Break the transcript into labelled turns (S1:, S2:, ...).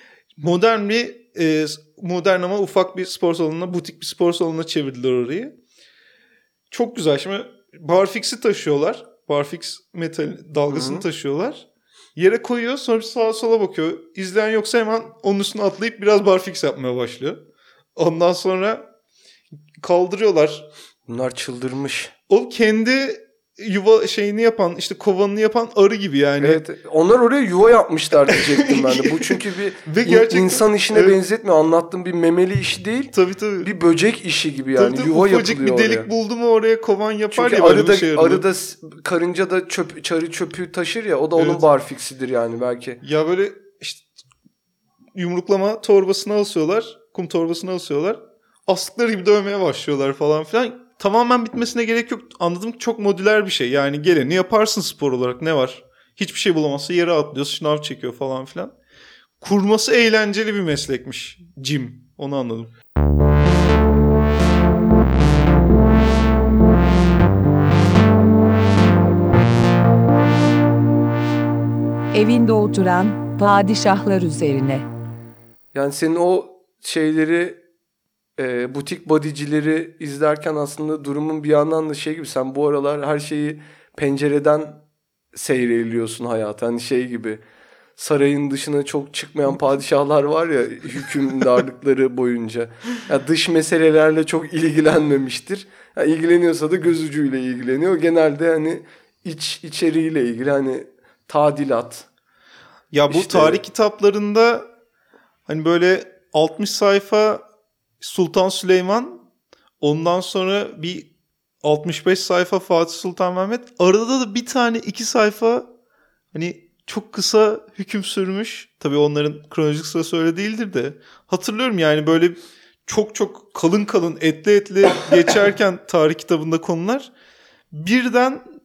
S1: Modern bir e, modern ama ufak bir spor salonuna, butik bir spor salonuna çevirdiler orayı. Çok güzel. Şimdi barfix'i taşıyorlar. Barfix metal dalgasını
S2: Hı hı.
S1: taşıyorlar. Yere koyuyor sonra sağa sola bakıyor. İzleyen yoksa hemen onun üstüne atlayıp biraz barfix yapmaya başlıyor. Ondan sonra kaldırıyorlar.
S2: Bunlar çıldırmış.
S1: O kendi yuva şeyini yapan işte kovanını yapan arı gibi yani.
S2: Evet onlar oraya yuva yapmışlar diyecektim ben de. Bu çünkü bir
S1: Ve gerçekten
S2: insan işine
S1: Evet.
S2: benzetmiyor. Anlattığım bir memeli işi değil.
S1: Tabii tabii.
S2: Bir böcek işi gibi yani.
S1: tabii, tabii,
S2: yuva yapılıyor
S1: bir delik buldu mu oraya kovan yapar
S2: Çünkü
S1: ya
S2: arı da,
S1: şey
S2: arı da karınca da çöp, çarı çöpü taşır ya o da onun
S1: Evet.
S2: barfiksidir yani belki.
S1: Ya böyle işte yumruklama torbasına asıyorlar. Kum torbasına asıyorlar. Astıkları gibi dövmeye başlıyorlar falan filan. Tamamen bitmesine gerek yok. Anladım ki çok modüler bir şey. Yani geleni yaparsın spor olarak ne var? Hiçbir şey bulamazsa yere atlıyor, şınav çekiyor falan filan. Kurması eğlenceli bir meslekmiş. Jim. Onu anladım.
S3: Evinde oturan padişahlar üzerine.
S2: Yani senin o şeyleri e, butik bodycileri izlerken aslında durumun bir yandan da şey gibi sen bu aralar her şeyi pencereden seyreliyorsun hayata. Hani şey gibi sarayın dışına çok çıkmayan padişahlar var ya hükümdarlıkları boyunca. Ya dış meselelerle çok ilgilenmemiştir. Ya ilgileniyorsa da göz ucuyla ilgileniyor. Genelde hani iç içeriğiyle ilgili hani tadilat.
S1: Ya bu
S2: İşte-
S1: tarih kitaplarında hani böyle 60 sayfa Sultan Süleyman ondan sonra bir 65 sayfa Fatih Sultan Mehmet arada da bir tane iki sayfa hani çok kısa hüküm sürmüş. Tabii onların kronolojik sırası öyle değildir de hatırlıyorum yani böyle çok çok kalın kalın etli etli geçerken tarih kitabında konular birden